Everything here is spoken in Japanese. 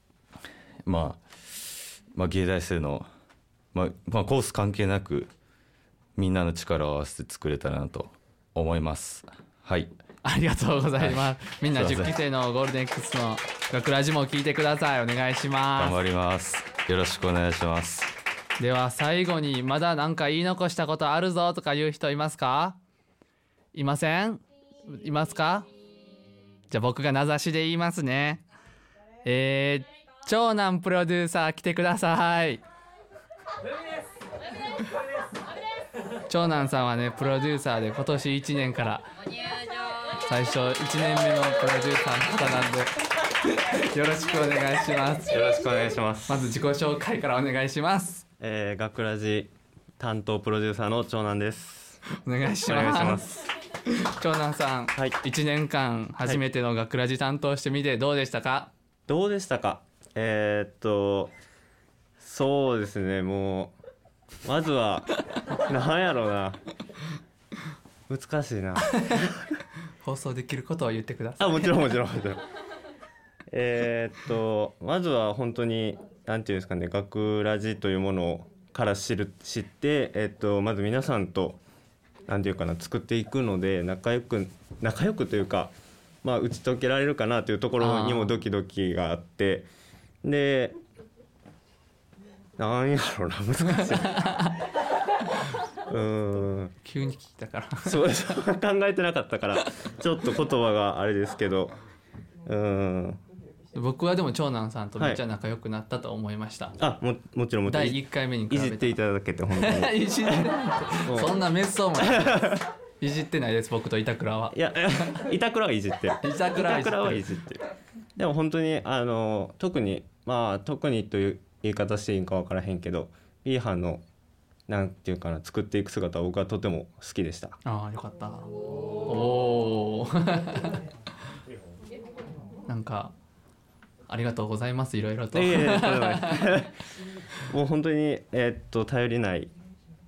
まあ、まあ芸大生の、まあまあ、コース関係なくみんなの力を合わせて作れたらなと思います。はい、ありがとうございます、はいみんなすいま10せん期生のゴールデン X の学ラジも聞いてくださいお願いします頑張ります。よろしくお願いします。では最後にまだ何か言い残したことあるぞとか言う人いますかいませんいますかじゃあ僕が名指しで言いますねえー、長男プロデューサー来てください長男さんはねプロデューサーで今年1年から最初1年目のプロデューサーの方なんでよろしくお願いしますよろしくお願いしますまず自己紹介からお願いしますえー、学ラジ担当プロデューサーの長男ですお願いしますお願いします長男さん、一年間初めての学ラジ担当してみてどうでしたか、どうでしたかえー、っとそうですねもうまずはなんやろうな難し いな放送できることを言ってくださいあもちろんもちろんもちろん えーっとまずは本当になんていうんですかね学ラジというものから知る知って、えーっとまず皆さんとなんていうかな作っていくので仲良く仲良くというか、まあ、打ち解けられるかなというところにもドキドキがあってでなんやろうな難しいうーん 急に聞いたからそうそう考えてなかったからちょっと言葉があれですけどうーん僕はでも長男さんとめっちゃ仲良くなったと思いました、あももちろんもちろん第1回目に比いじべってていただけて本当に いじってないそんな滅相も ないいじってないです僕と板倉はいや 板倉はいじってる板倉はいじってるはいじってるでも本当にあの特にまあ特にという言い方していいんか分からへんけど B 班のなんていうかな作っていく姿は僕はとても好きでしたああよかったおおなんか ありがとうございますいろいろと。いえいえとんで もない もう本当に、えーっと頼りない、